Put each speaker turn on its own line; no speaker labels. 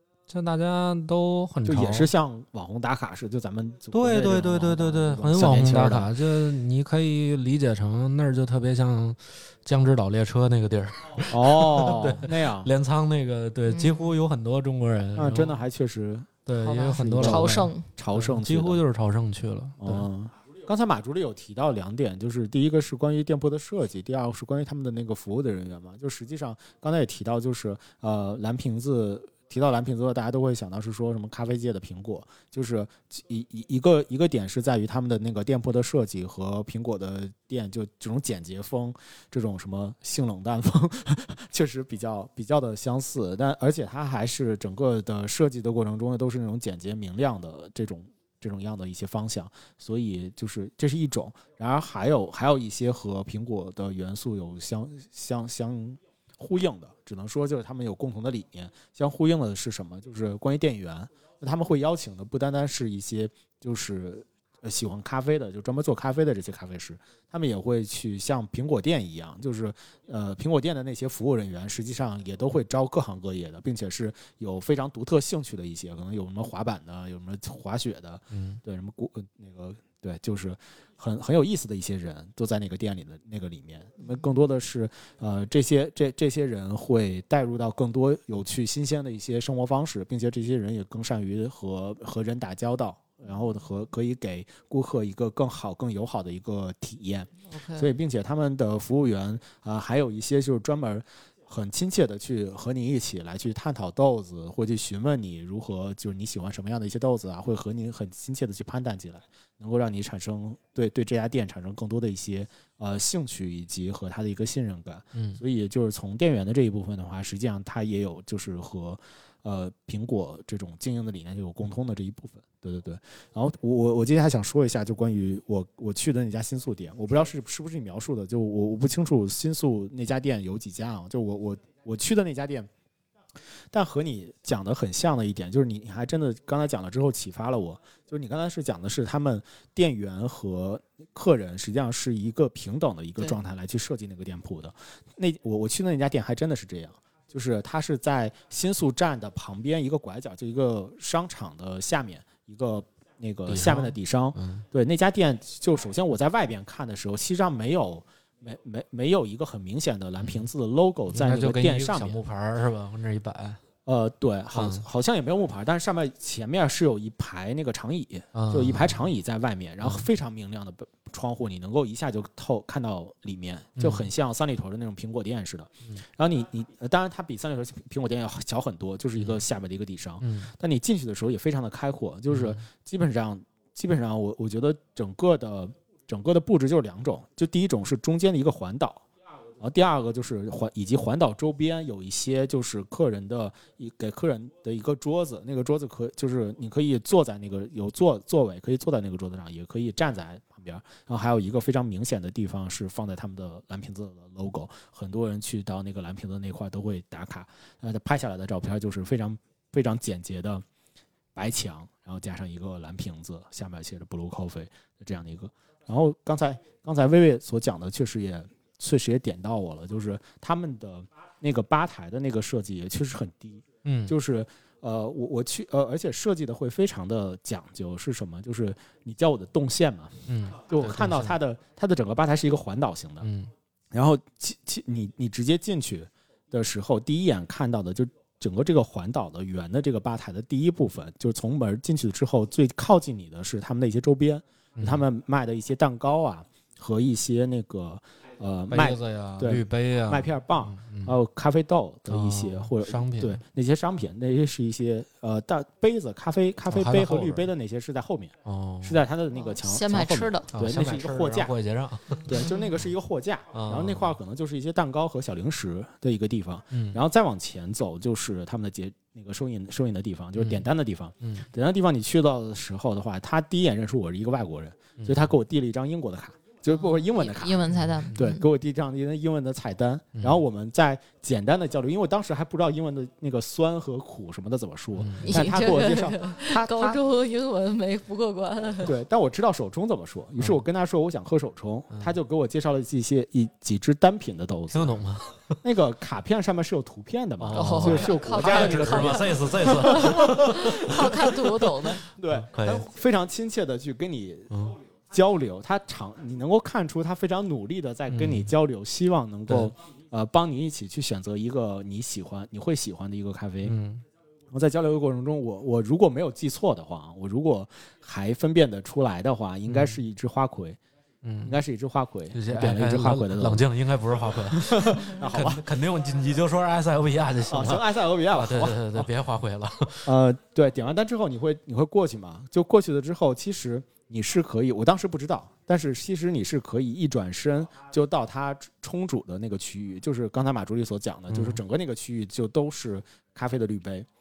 像大家都很
就也
潮
是像网红打卡似的，就咱们就国内
对
这种
对对对对对，
那种
很
小
网
年
红
轻
打
儿的
卡，就你可以理解成那儿就特别像江之岛列车那个地儿，
啊 哦，那样
镰仓那个，对，几乎有很多中国人，然
那
后
啊真的还确实
对，
嗯好吧
也有很多
是
老
一个
朝
外
圣，
朝圣去
几
的，
乎就是朝圣去了，对，
嗯。刚才马助理有提到两点，就是第一个是关于店铺的设计，第二个是关于他们的那个服务的人员嘛。就实际上刚才也提到，就是呃蓝瓶子，提到蓝瓶子的话，大家都会想到是说什么咖啡界的苹果，就是一一一个一个点是在于他们的那个店铺的设计和苹果的店就这种简洁风，这种什么性冷淡风， 确实比较比较的相似。但而且它还是整个的设计的过程中呢，都是那种简洁明亮的这种这种样的一些方向。所以就是这是一种，然而还有还有一些和苹果的元素有相相相呼应的，只能说就是他们有共同的理念。相呼应的是什么？就是关于店员，他们会邀请的不单单是一些就是呃喜欢咖啡的，就专门做咖啡的这些咖啡师，他们也会去像苹果店一样，就是呃苹果店的那些服务人员，实际上也都会招各行各业的，并且是有非常独特兴趣的一些，可能有什么滑板的，有什么滑雪的，
嗯，
对，什么古呃那个对，就是很很有意思的一些人都在那个店里的那个里面。那更多的是呃，这些这这些人会带入到更多有趣、新鲜的一些生活方式，并且这些人也更善于和和人打交道。然后和可以给顾客一个更好、更友好的一个体验，所以并且他们的服务员啊、呃还有一些就是专门很亲切的去和你一起来去探讨豆子，会去询问你如何就是你喜欢什么样的一些豆子啊，会和你很亲切的去攀谈起来，能够让你产生对对这家店产生更多的一些呃兴趣以及和他的一个信任感。
嗯
所以就是从店员的这一部分的话，实际上它也有就是和呃苹果这种经营的理念有共通的这一部分。对对对。然后我我我今天还想说一下，就关于我我去的那家新宿店，我不知道是是不是你描述的，就我我不清楚新宿那家店有几家啊，就我我我去的那家店。但和你讲的很像的一点，就是你你还真的刚才讲了之后启发了我，就是你刚才是讲的是他们店员和客人实际上是一个平等的一个
对
状态来去设计那个店铺的。那我我去的那家店还真的是这样，就是它是在新宿站的旁边一个拐角，就一个商场的下面一个那
底
个
商
下面的底商。
嗯
对那家店，就首先我在外边看的时候，其实上没有没没没有一个很明显的蓝瓶子的 logo 在
嗯那
那
就
个
跟
店
一个
上
小
面。
木牌儿是吧？往这一摆，
呃，对，好
嗯
好像也没有木牌，但是上面前面是有一排那个长椅，
嗯
就一排长椅在外面，然后
嗯
非常明亮的被窗户，你能够一下就透看到里面，就很像三里屯的那种苹果店似的
嗯。
然后你你呃当然它比三里屯苹果店要小很多，就是一个下面的一个底商。
嗯，
但你进去的时候也非常的开阔，就是
嗯
基本上基本上我我觉得整个的整个的布置就是两种，就第一种是中间的一个环岛。然后第二个就是环以及环岛周边有一些就是客人的一给客人的一个桌子，那个桌子可就是你可以坐在那个有座座位，可以坐在那个桌子上，也可以站在旁边。然后还有一个非常明显的地方是放在他们的蓝瓶子的 logo，很多人去到那个蓝瓶子那块都会打卡，呃，拍下来的照片就是非常非常简洁的白墙，然后加上一个蓝瓶子，下面写着 “Blue Coffee” 的这样的一个。然后刚才刚才薇薇所讲的，确实也确实也点到我了，就是他们的那个吧台的那个设计也确实很低，
嗯，
就是呃，我我去呃，而且设计的会非常的讲究，是什么？就是你叫我的动线嘛，
嗯
就我
对
看
动
到
线
它的它的整个吧台是一个环岛型的，
嗯
然后其其你你直接进去的时候，第一眼看到的就整个这个环岛的圆的这个吧台的第一部分，就是从门进去之后最靠近你的是他们的一些周边，
嗯，
他们卖的一些蛋糕啊和一些那个呃麦
杯子呀、
对
绿杯呀、
麦片棒，啊
嗯，
还有咖啡豆的一些、
哦
或者
商品，
对，那些商品，那些是一些呃大杯子、咖啡、咖啡
哦还在
杯和
后
绿
边
杯的那些是在后面，
哦，
是在它的那个墙
先
墙
买
后面
吃的，
啊
对
先
那
买
是一个
吃的
货
然后
架
过去结账，
对，就是那个是一个货架，
哦
然后那块儿可能就是一些蛋糕和小零食的一个地方，
嗯，
然后再往前走就是他们的结那个收银收银的地方，就是点
嗯
单的地方。
嗯
点单的地方你去到的时候的话，他第一眼认出我是一个外国人，
嗯
所以他给我递了一张英国的卡，就是不是英文的卡，
英文菜单，
对，
嗯
给我递一张英文的菜单，
嗯
然后我们再简单的交流，因为我当时还不知道英文的那个酸和苦什么的怎么说，
嗯
你
但他给我
这
介
个
绍，他
高
他
中英文没不过关，
对，但我知道手冲怎么说，于是我跟他说我想喝手冲，
嗯
他就给我介绍了一些一几只单品的豆
听
子
得，懂吗？
那个卡片上面是有图片的嘛，
哦
所以是有国家的这个
是
图
吗？
片，
这次这次，
靠看图懂的。
对，
可以
他非常亲切的去跟你
嗯
交流，他常你能够看出他非常努力的在跟你
嗯
交流，希望能够
对
呃帮你一起去选择一个你喜欢、你会喜欢的一个咖啡。
嗯
然后在交流的过程中，我我如果没有记错的话，我如果还分辨得出来的话，应该是一只花魁，应
嗯，
该是一只花魁，
这些哎
我点了一只花魁的
冷冷
豆子。
静，应该不是花魁，
那好吧，
肯肯定你你就说是埃塞俄比啊亚就行
哦，行，
了。
埃塞俄比亚吧，
啊，对
好吧
对对对，别花魁了。
呃，对，点完单之后你会你会过去吗？就过去了之后，其实你是可以，我当时不知道，但是其实你是可以一转身就到它冲煮的那个区域，就是刚才马助理所讲的，就是
嗯
整个那个区域就都是咖啡的滤杯，